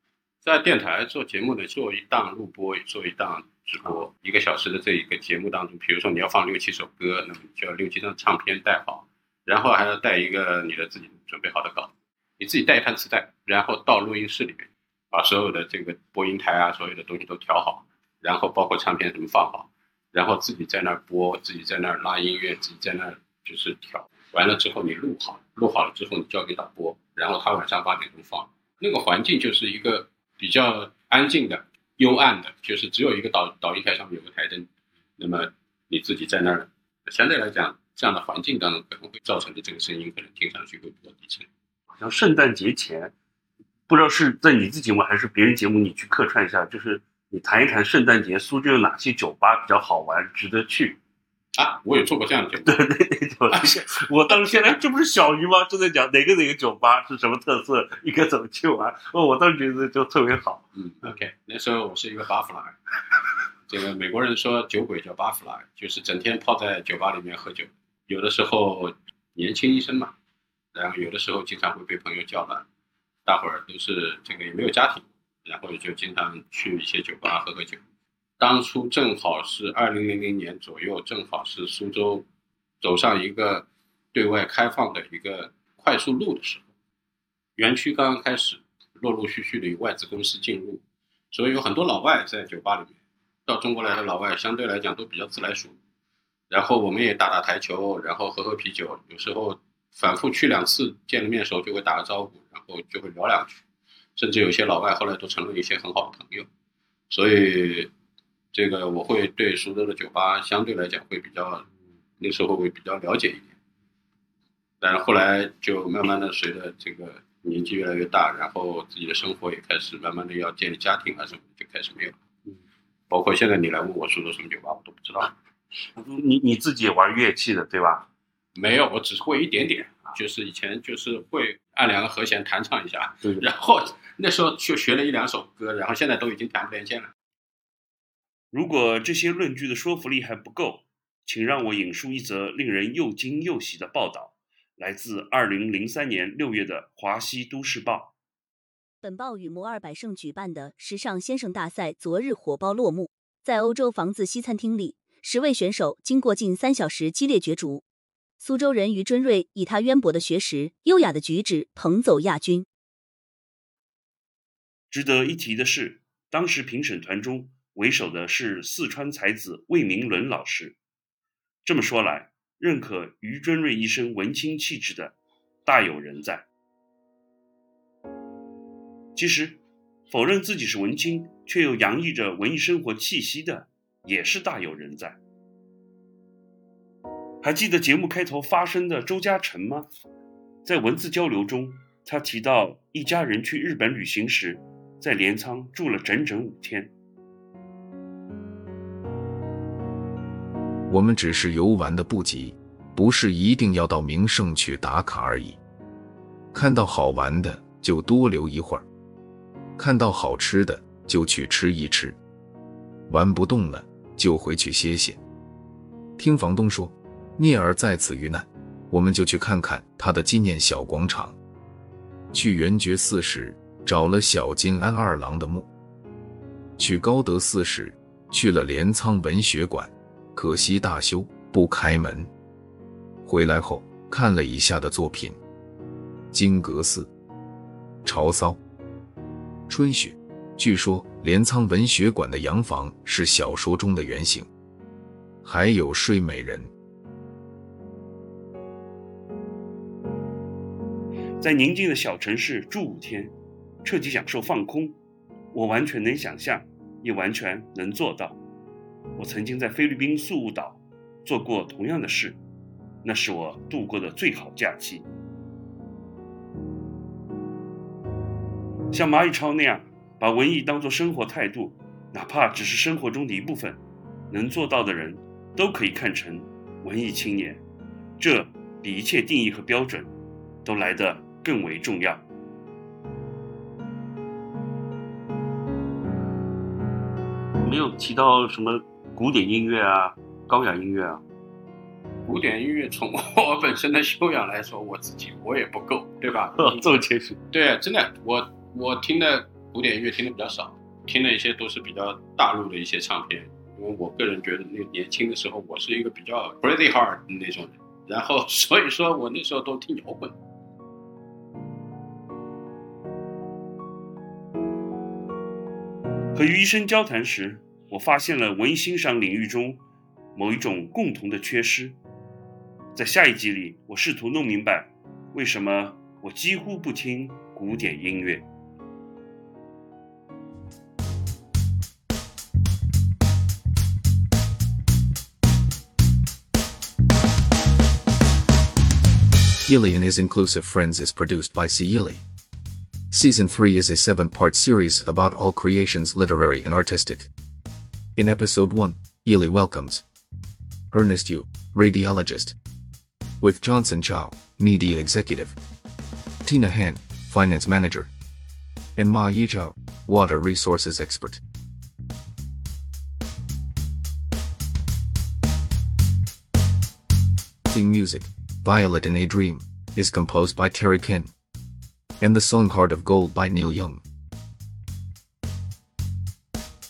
在电台做节目的，做一档录播，做一档直播，一个小时的这一个节目当中，比如说你要放六七首歌，那么就要六七张唱片带好，然后还要带一个你的自己准备好的稿，你自己带一盘磁带，然后到录音室里面，把所有的这个播音台啊，所有的东西都调好，然后包括唱片什么放好。然后自己在那儿播，自己在那儿拉音乐，自己在那儿就是调。完了之后你录好，录好了之后你交给导播，然后他晚上八点钟放。那个环境就是一个比较安静的、幽暗的，就是只有一个导导音台上面有个台灯。那么你自己在那儿，相对来讲，这样的环境当中可能会造成的这个声音可能听上去会比较低沉。好像圣诞节前，不知道是在你自己节目还是别人节目，你去客串一下，就是。你谈一谈圣诞节苏州有哪些酒吧比较好玩，值得去？啊，我也做过这样的节目。对对对，我当时现在这不是小鱼吗？正在讲哪个哪个酒吧是什么特色，应该怎么去玩。哦，我当时觉得就特别好。嗯，OK，那时候我是一个 buffer，这个美国人说酒鬼叫 buffer，就是整天泡在酒吧里面喝酒。有的时候年轻医生嘛，然后有的时候经常会被朋友叫来，大伙儿都是这个也没有家庭。然后就经常去一些酒吧喝喝酒。当初正好是二零零零年左右，正好是苏州走上一个对外开放的一个快速路的时候，园区刚刚开始，陆陆续续的有外资公司进入，所以有很多老外在酒吧里面。到中国来的老外相对来讲都比较自来熟。然后我们也打打台球，然后喝喝啤酒，有时候反复去两次，见了面的时候就会打个招呼，然后就会聊两句。甚至有些老外后来都成了一些很好的朋友，所以这个我会对苏州的酒吧相对来讲会比较那时候会比较了解一点，但是后来就慢慢的随着这个年纪越来越大，然后自己的生活也开始慢慢的要建立家庭啊什么就开始没有，嗯，包括现在你来问我苏州什么酒吧我都不知道，你你自己也玩乐器的对吧？没有，我只是会一点点，就是以前就是会按两个和弦弹唱一下，然后。那时候就学了一两首歌，然后现在都已经弹不连线了。如果这些论据的说服力还不够，请让我引述一则令人又惊又喜的报道，来自二零零三年六月的《华西都市报》。本报与摩尔百盛举办的时尚先生大赛昨日火爆落幕，在欧洲房子西餐厅里，十位选手经过近三小时激烈角逐，苏州人于尊瑞以他渊博的学识、优雅的举止捧走亚军。值得一提的是，当时评审团中为首的是四川才子魏明伦老师。这么说来，认可于尊瑞一身文青气质的大有人在。其实，否认自己是文青却又洋溢着文艺生活气息的，也是大有人在。还记得节目开头发生的周嘉诚吗？在文字交流中，他提到一家人去日本旅行时。在镰仓住了整整五天。我们只是游玩的不急，不是一定要到名胜去打卡而已。看到好玩的就多留一会儿，看到好吃的就去吃一吃，玩不动了就回去歇歇。听房东说，聂耳在此遇难，我们就去看看他的纪念小广场。去圆觉寺时。找了小金安二郎的墓，去高德寺时去了镰仓文学馆，可惜大修不开门。回来后看了以下的作品：金阁寺、潮骚、春雪。据说镰仓文学馆的洋房是小说中的原型，还有睡美人。在宁静的小城市住五天。彻底享受放空，我完全能想象，也完全能做到。我曾经在菲律宾宿务岛做过同样的事，那是我度过的最好假期。像马宇超那样把文艺当作生活态度，哪怕只是生活中的一部分，能做到的人，都可以看成文艺青年。这比一切定义和标准都来得更为重要。没有提到什么古典音乐啊、高雅音乐啊。古典音乐从我 本身的修养来说，我自己我也不够，对吧？这么谦虚。对，真的，我我听的古典音乐听的比较少，听的一些都是比较大陆的一些唱片。因为我个人觉得，那年轻的时候，我是一个比较 pretty hard 的那种人，然后所以说我那时候都听摇滚。和于医生交谈时，我发现了文艺欣赏领域中某一种共同的缺失。在下一集里，我试图弄明白为什么我几乎不听古典音乐。Ely and His Inclusive Friends is produced by C. Season 3 is a seven part series about all creations literary and artistic. In episode 1, Yili welcomes Ernest Yu, radiologist, with Johnson Chow, media executive, Tina Han, finance manager, and Ma Yichao, water resources expert. Theme music, Violet in a Dream, is composed by Terry Ken and the song Heart of Gold by Neil Young.